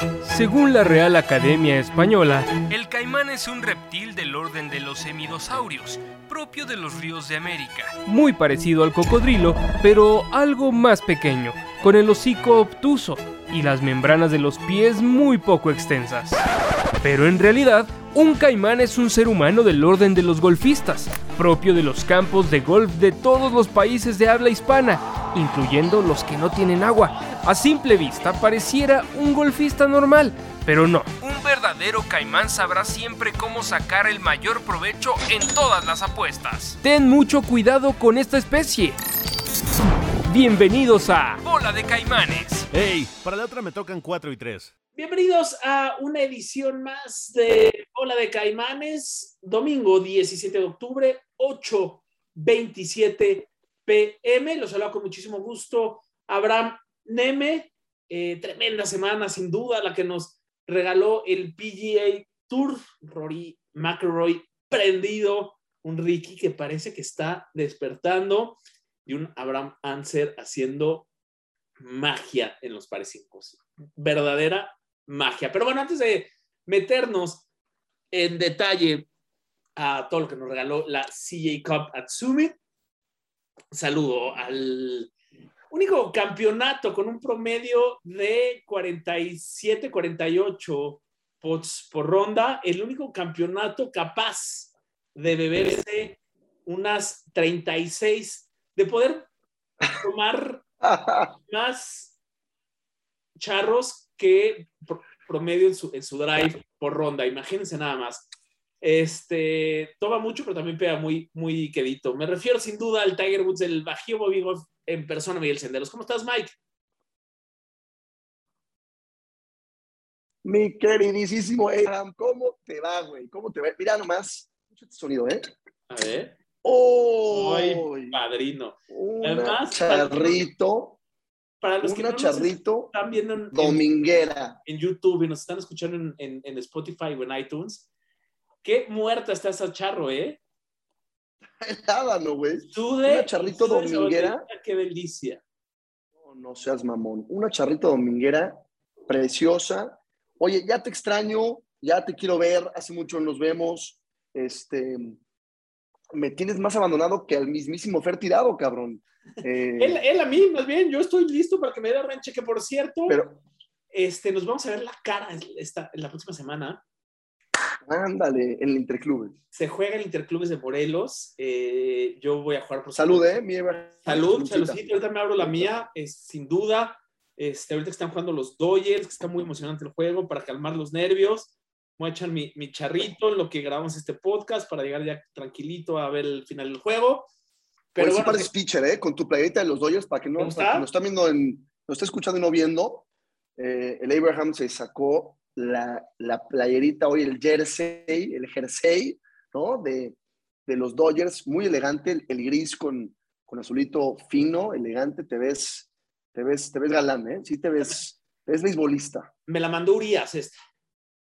Según la Real Academia Española, el caimán es un reptil del orden de los hemidosaurios, propio de los ríos de América. Muy parecido al cocodrilo, pero algo más pequeño, con el hocico obtuso y las membranas de los pies muy poco extensas. Pero en realidad, un caimán es un ser humano del orden de los golfistas, propio de los campos de golf de todos los países de habla hispana, incluyendo los que no tienen agua. A simple vista pareciera un golfista normal, pero no. Un verdadero caimán sabrá siempre cómo sacar el mayor provecho en todas las apuestas. Ten mucho cuidado con esta especie. Bienvenidos a Bola de Caimanes. Hey, para la otra me tocan 4 y 3. Bienvenidos a una edición más de Bola de Caimanes, domingo 17 de octubre, 8.27 pm. Los saludo con muchísimo gusto Abraham Neme. Eh, tremenda semana, sin duda, la que nos regaló el PGA Tour. Rory McElroy prendido, un Ricky que parece que está despertando y un Abraham Anser haciendo magia en los pares 5. Verdadera magia. Pero bueno, antes de meternos en detalle a todo lo que nos regaló la CJ Cup at Summit, saludo al único campeonato con un promedio de 47, 48 pots por ronda, el único campeonato capaz de beberse unas 36 de poder tomar más charros que promedio en su, en su drive por ronda. Imagínense nada más. Este, toma mucho, pero también pega muy, muy quedito. Me refiero sin duda al Tiger Woods, el Bajío Bobby en persona, Miguel Senderos. ¿Cómo estás, Mike? Mi queridísimo Abraham, ¿cómo te va, güey? ¿Cómo te va? Mira nomás, escucha este sonido, ¿eh? A ver. ¡Oh! Ay, padrino. Además, charrito. Para los que una no charrito están viendo en, dominguera. En, YouTube y nos están escuchando en, en, en, Spotify o en iTunes, qué muerta está esa charro, ¿eh? Helada, ¿no, güey? Una charrito sude dominguera. Qué delicia. No, no seas mamón. Una charrito dominguera preciosa. Oye, ya te extraño, ya te quiero ver, hace mucho nos vemos. Este, me tienes más abandonado que al mismísimo Fer tirado, cabrón. Eh, él, él, a mí, más bien, yo estoy listo para que me dé ranche, que por cierto, pero, este, nos vamos a ver la cara esta, en la próxima semana. Ándale, en el Interclubes. Se juega el Interclubes de Morelos. Eh, yo voy a jugar por Salud, ¿eh? Mi Salud, saludcito. Ahorita me abro la mía, es, sin duda. Este, ahorita que están jugando los Dodgers, que está muy emocionante el juego para calmar los nervios voy a echar mi, mi, charrito en lo que grabamos este podcast para llegar ya tranquilito a ver el final del juego. Pero Oye, bueno, sí pareces pitcher, ¿eh? Con tu playita de los Dodgers, para que no para que lo está viendo en, lo está escuchando y no viendo. Eh, el Abraham se sacó la, la, playerita hoy, el jersey, el jersey, ¿no? De, de los Dodgers, muy elegante, el, el, gris con, con azulito fino, elegante, te ves, te ves, te ves galán, ¿eh? Sí te ves, te ves beisbolista. Me la mandó Urias esta.